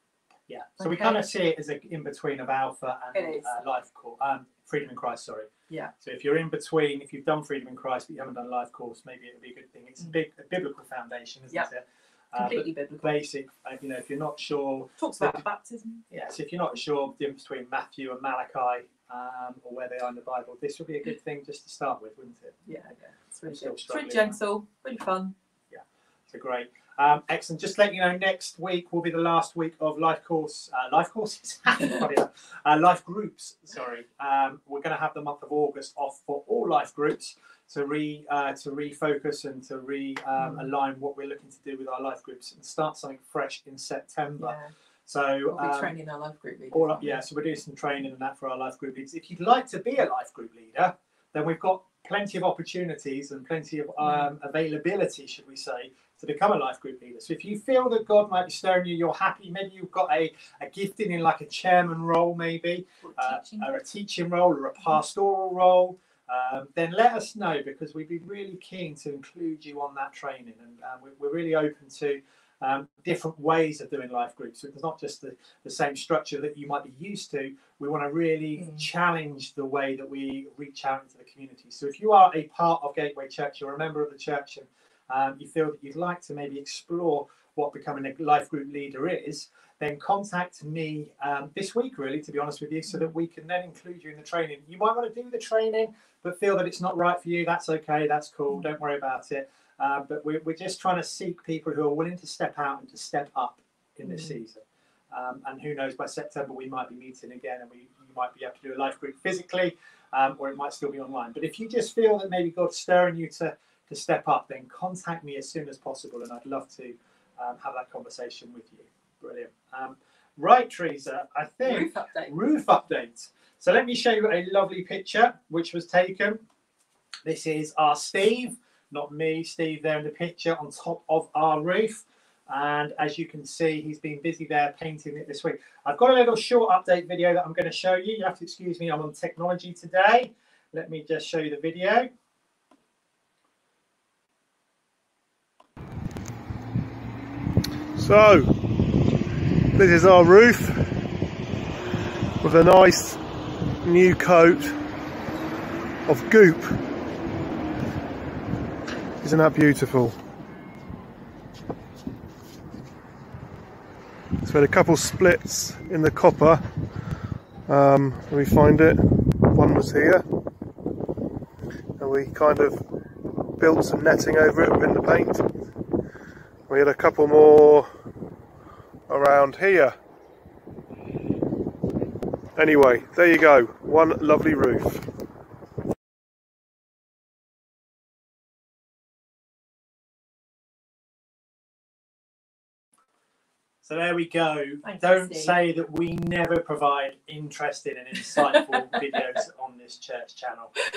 Yeah. So we Okay. kind of see it as a in between of Alpha and is. uh, Life Course, um, Freedom in Christ. Sorry. Yeah. So if you're in between, if you've done Freedom in Christ but you haven't done Life Course, maybe it would be a good thing. It's a Mm. big a biblical foundation, isn't Yep. it? Uh, but Completely biblical. basic. Uh, you know, if you're not sure, Talks about baptism. yes, if you're not sure the difference between Matthew and Malachi um, or where they are in the Bible, this would be a good thing just to start with, wouldn't it? Yeah, yeah. It's really Still good. It's really struggling. gentle, really fun. Yeah, so great. Um, excellent. Just let you know, next week will be the last week of life course, uh, life courses, uh, life groups. Sorry, um, we're going to have the month of August off for all life groups to re uh, to refocus and to re um, Mm. align what we're looking to do with our life groups and start something fresh in September. Yeah. So We'll be um, training our life group leaders. all up, yeah, so we're doing some training and that for our life group leaders. If you'd like to be a life group leader, then we've got plenty of opportunities and plenty of um, availability, should we say, to become a life group leader. So if you feel that God might be stirring you, you're happy, maybe you've got a, a gifting in like a chairman role, maybe, Or uh, or a teaching role or a pastoral role, um, then let us know because we'd be really keen to include you on that training. And uh, we're, we're really open to um, different ways of doing life groups. So it's not just the, the same structure that you might be used to. We want to really Mm. challenge the way that we reach out into the community. So if you are a part of Gateway Church, you're a member of the church, and um, you feel that you'd like to maybe explore what becoming a life group leader is, then contact me um, this week, really, to be honest with you, so that we can then include you in the training. You might want to do the training, but feel that it's not right for you. That's okay. That's cool. Don't worry about it. Uh, but we're, we're just trying to seek people who are willing to step out and to step up in this Mm. season. Um, and who knows, by September we might be meeting again and we you might be able to do a life group physically um, or it might still be online. But if you just feel that maybe God's stirring you to, to step up, then contact me as soon as possible and I'd love to um, have that conversation with you. Brilliant. Um, right, Teresa, I think Roof update. roof update. So let me show you a lovely picture which was taken. This is our Steve, not me, Steve there in the picture on top of our roof. And as you can see, he's been busy there painting it this week. I've got a little short update video that I'm going to show you. You have to excuse me, I'm on technology today. Let me just show you the video. So, this is our roof with a nice new coat of goop. Isn't that beautiful? So we had a couple splits in the copper. Um, me find it. One was here. And we kind of built some netting over it within the paint. We had a couple more around here. Anyway, there you go. One lovely roof. So there we go. Don't say that we never provide interesting and insightful videos on this church channel.